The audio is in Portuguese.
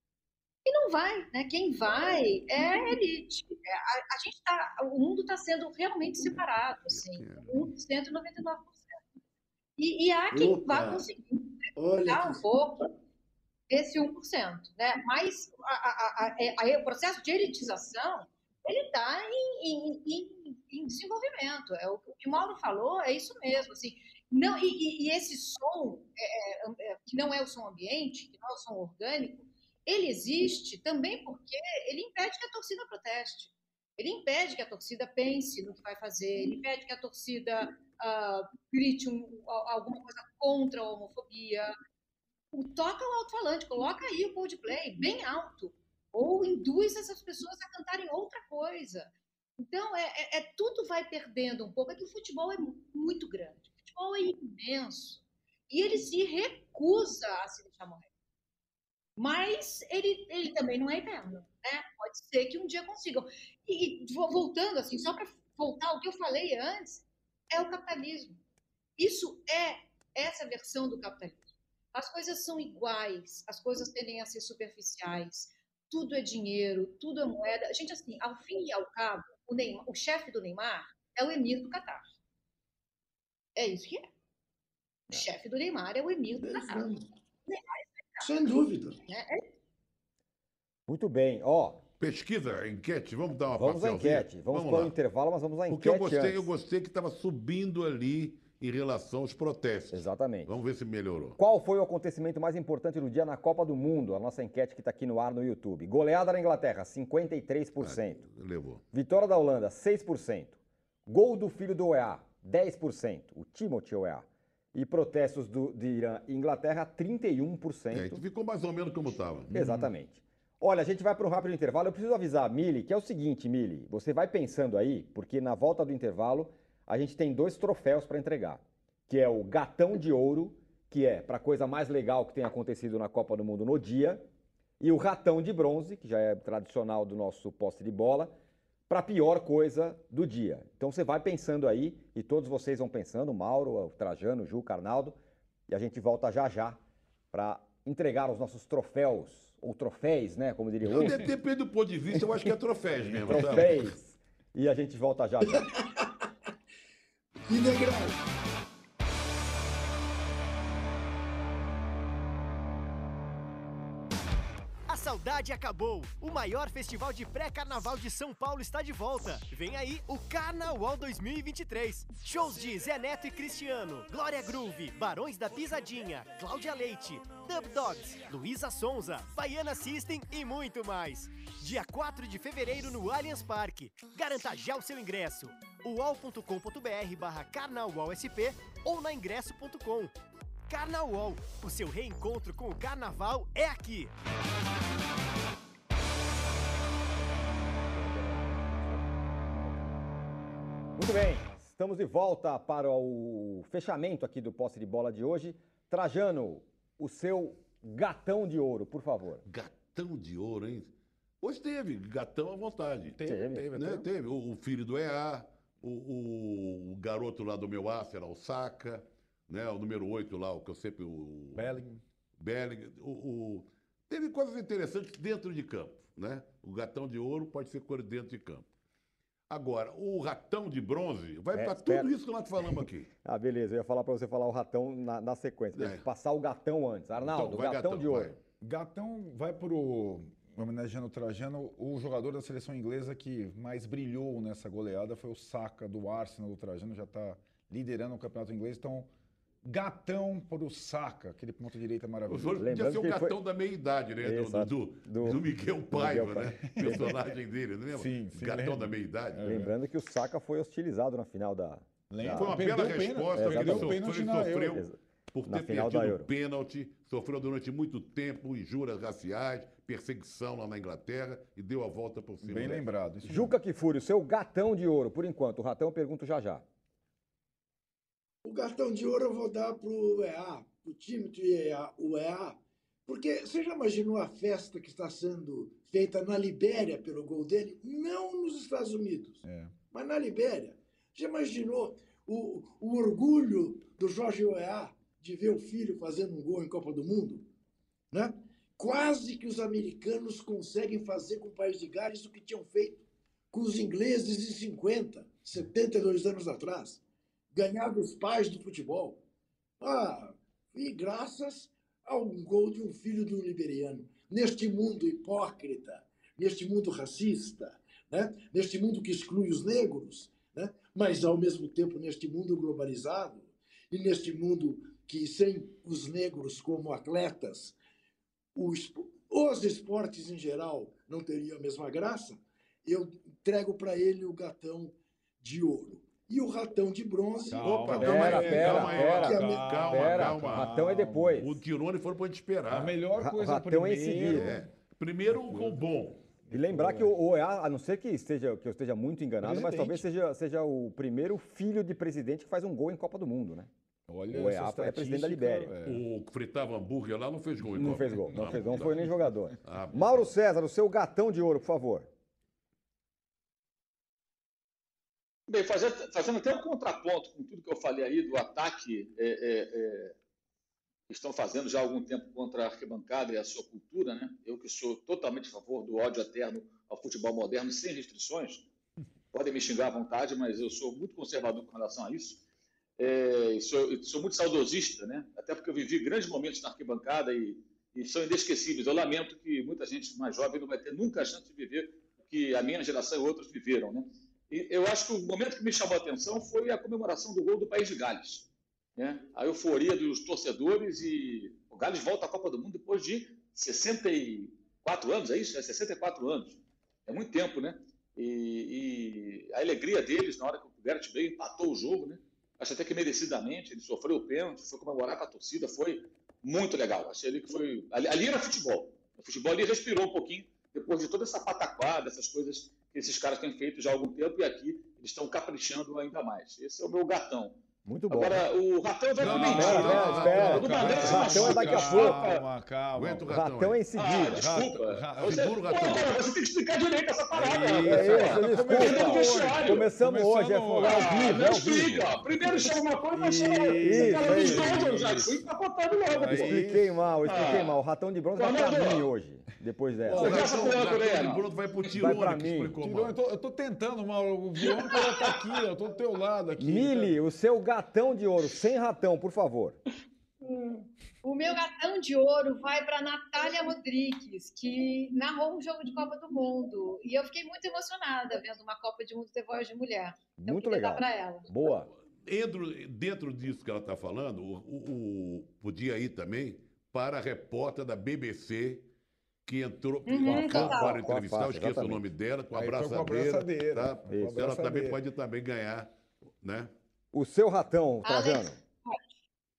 E não vai, né? Quem vai é a elite. É, a, a gente tá, o mundo está sendo realmente separado, assim, 1% e 99%. E, e há quem Opa. vá conseguir dar um pouco esse 1%. Né? Mas a, a, a, o processo de elitização ele está em, em, em, desenvolvimento. É o, o, que o Mauro falou é isso mesmo. Assim, não, e, e esse som, é, é, é, que não é o som ambiente, que não é o som orgânico, ele existe também porque ele impede que a torcida proteste. Ele impede que a torcida pense no que vai fazer, ele impede que a torcida uh, grite um, alguma coisa contra a homofobia. Toca o alto-falante, coloca aí o Coldplay bem alto ou induz essas pessoas a cantarem outra coisa. Então, é, é, é, tudo vai perdendo um pouco. É que o futebol é muito grande, o futebol é imenso. E ele se recusa a se deixar morrer. Mas ele, ele também não é eterno. Né? Pode ser que um dia consigam. E, voltando, assim, só para voltar ao que eu falei antes, é o capitalismo. Isso é essa versão do capitalismo. As coisas são iguais, as coisas tendem a ser superficiais, tudo é dinheiro, tudo é moeda. A gente, assim, ao fim e ao cabo, o, Neymar, o chefe do Neymar é o emir do Catar. É isso que é. O é. chefe do Neymar é o emir do Catar. É Sem dúvida. É, é. Muito bem. Ó, Pesquisa, enquete, vamos dar uma Vamos à enquete. Vamos, vamos para o intervalo, mas vamos à enquete. Porque eu gostei, antes. eu gostei que estava subindo ali em relação aos protestos. Exatamente. Vamos ver se melhorou. Qual foi o acontecimento mais importante do dia na Copa do Mundo? A nossa enquete que está aqui no ar no YouTube. Goleada na Inglaterra, 53%. Ah, levou. Vitória da Holanda, 6%. Gol do filho do OEA, 10%. O Timothy OEA. E protestos do, de Irã e Inglaterra, 31%. É, ficou mais ou menos como estava. Exatamente. Olha, a gente vai para um rápido intervalo. Eu preciso avisar a Mili que é o seguinte, Mili. Você vai pensando aí, porque na volta do intervalo a gente tem dois troféus para entregar, que é o Gatão de Ouro, que é para a coisa mais legal que tem acontecido na Copa do Mundo no dia, E o ratão de bronze, que já é tradicional do nosso poste de bola, para a pior coisa do dia. Então você vai pensando aí, e todos vocês vão pensando, Mauro, o Trajano, o Ju, o Carnaldo, e a gente volta já já para entregar os nossos troféus, ou troféis, né, como diria o Depende do ponto de vista, eu acho que é troféus mesmo. Troféus. E a gente volta já já. saudade acabou. O maior festival de pré-carnaval de São Paulo está de volta. Vem aí o Carnaval 2023. Shows de Zé Neto e Cristiano, Glória Groove, Barões da Pisadinha, Cláudia Leite, Dub Dogs, Luísa Sonza, Baiana System e muito mais. Dia 4 de fevereiro no Allianz Parque. Garanta já o seu ingresso. uol.com.br barra carnawalsp ou na ingresso.com. Carnaval, o seu reencontro com o carnaval é aqui. Muito bem, estamos de volta para o fechamento aqui do posse de bola de hoje. Trajano, o seu gatão de ouro, por favor. Gatão de ouro, hein? Hoje teve, gatão à vontade. Teve. teve, né? até- Teve. O, o filho do EA, o, o- garoto lá do meu aço era o Saca, né? O número 8 lá, o que eu sempre. O, Bellingham. Bellingham. O, o- Teve coisas interessantes dentro de campo, né? O gatão de ouro pode ser coisa dentro de campo. Agora, o ratão de bronze vai É, para tudo isso que nós falamos aqui. Ah, beleza, eu ia falar para você falar o ratão na, na sequência. É. Passar o gatão antes. Arnaldo, Então, vai, gatão, gatão, de ouro. vai. Gatão vai pro, homenageando o Trajano, o jogador da seleção inglesa que mais brilhou nessa goleada foi o Saka do Arsenal do Trajano, já está liderando o campeonato inglês, então gatão pro Saka, aquele ponto direita O maravilhoso. senhor podia Lembrando ser o ele foi- gatão da meia-idade, né? Do, Exato. do, Do- do Miguel Paiva, Miguel né? Personagem dele, não lembra? Sim, sim, Gatão lembro. da meia-idade. É. Lembrando que o Saka foi hostilizado na final da. Lembra? Foi uma bela o resposta, É, ele exatamente. sofreu, Pênalti ele na sofreu Euro. por ter final da perdido Euro. o pênalti, sofreu durante muito tempo injúrias raciais, perseguição lá na Inglaterra e deu a volta por cima. Bem lembrado. isso Juca Kifuri, o seu gatão de ouro, por enquanto. O ratão eu pergunto já já. O cartão de ouro eu vou dar para o EA, para o time do EA, o EA, porque você já imaginou a festa que está sendo feita na Libéria pelo gol dele? Não nos Estados Unidos, É. mas na Libéria. Já imaginou o, o orgulho do Jorge Weah de ver o filho fazendo um gol em Copa do Mundo? Né? Quase que os americanos conseguem fazer com o país de Gales o que tinham feito com os ingleses em 50, 72 anos atrás. Ganhar dos pais do futebol. Ah, e graças a um gol de um filho de um liberiano. Neste mundo hipócrita, neste mundo racista, né? neste mundo que exclui os negros, né? mas ao mesmo tempo neste mundo globalizado e neste mundo que sem os negros como atletas, os, os esportes em geral não teriam a mesma graça, eu entrego para ele o gatão de ouro. E o ratão de bronze. Calma, Opa, Pera, calma aí, pera, calma aí, pera. calma, calma, Pera, calma. o ratão é depois. O Tirone foi pra gente esperar. A melhor coisa ratão em primeiro. seguida. É. Primeiro o gol bom. E lembrar que o OEA, a não ser que, esteja, que eu esteja muito enganado, mas Presidente. talvez seja, seja o primeiro filho de presidente que faz um gol em Copa do Mundo, né? Olha, O essa EA é presidente da Libéria. é. O que fritava hambúrguer lá não fez gol. em Não Copa. fez gol, não, fez, não tá. foi nem jogador. Ah, Mauro César, o seu gatão de ouro, por favor. Bem, fazendo, até um contraponto com tudo que eu falei aí do ataque é, é, é, que estão fazendo já há algum tempo contra a arquibancada e a sua cultura, né? Eu que sou totalmente a favor do ódio eterno ao futebol moderno, sem restrições. Podem me xingar à vontade, mas eu sou muito conservador com relação a isso. É, sou, sou muito saudosista, né? Até porque eu vivi grandes momentos na arquibancada e, e são inesquecíveis. Eu lamento que muita gente mais jovem não vai ter nunca a chance de viver o que a minha geração e outros viveram, né? Eu acho que o momento que me chamou a atenção foi a comemoração do gol do País de Gales. Né? A euforia dos torcedores e o Gales volta à Copa do Mundo depois de 64 anos, é isso? É 64 anos. É muito tempo, né? E, e a alegria deles na hora que o Gareth Bale empatou o jogo, né? Acho até que merecidamente, ele sofreu o pênalti, foi comemorar com a torcida, foi muito legal. Achei ali que foi. Ali, ali era futebol. O futebol ali respirou um pouquinho depois de toda essa pataquada, essas coisas que esses caras têm feito já há algum tempo e aqui eles estão caprichando ainda mais. Esse é o meu gatão. Muito bom. Agora, o Ratão vai Não, espera, não, espera, não, Ratão é machuca. daqui a pouco. Calma, calma. Aguenta o ratão. ratão é em Ah, seguida. desculpa. Rato- Você, segura o Ratão. Pô, cara, você tem que explicar direito essa parada. É rapaz. É isso, desculpa. Começamos Começando hoje, é ao vivo, não é vivo. explica. Primeiro chama uma coisa, mas chama Isso, esse cara é dos isso. dois, já explica, tá contando logo, Expliquei mal, expliquei Ah. mal. O ratão de bronze vai pra mim hoje, depois O dessa. Você o Coreia, de não? Bruno vai pro Vai Tirone, pra que mim. mal. eu, tô, eu tô tentando, Mauro. O Vion tá aqui, eu tô do teu lado aqui. Mili, o seu gatão de ouro, sem ratão, por favor. O meu gatão de ouro vai para Natália Rodrigues, que narrou um jogo de Copa do Mundo. E eu fiquei muito emocionada vendo uma Copa de Mundo ter voz de mulher. Então, Muito legal. dar para ela. Boa. Dentro, dentro disso que ela está falando, o, o- o- podia ir também para a repórter da BBC que entrou Uhum, para, total. para entrevistar, eu Com a esqueço o exatamente. nome dela, com a com a abraçadeira, tá? com a Ela também pode também ganhar, né? O seu ratão. Trajano.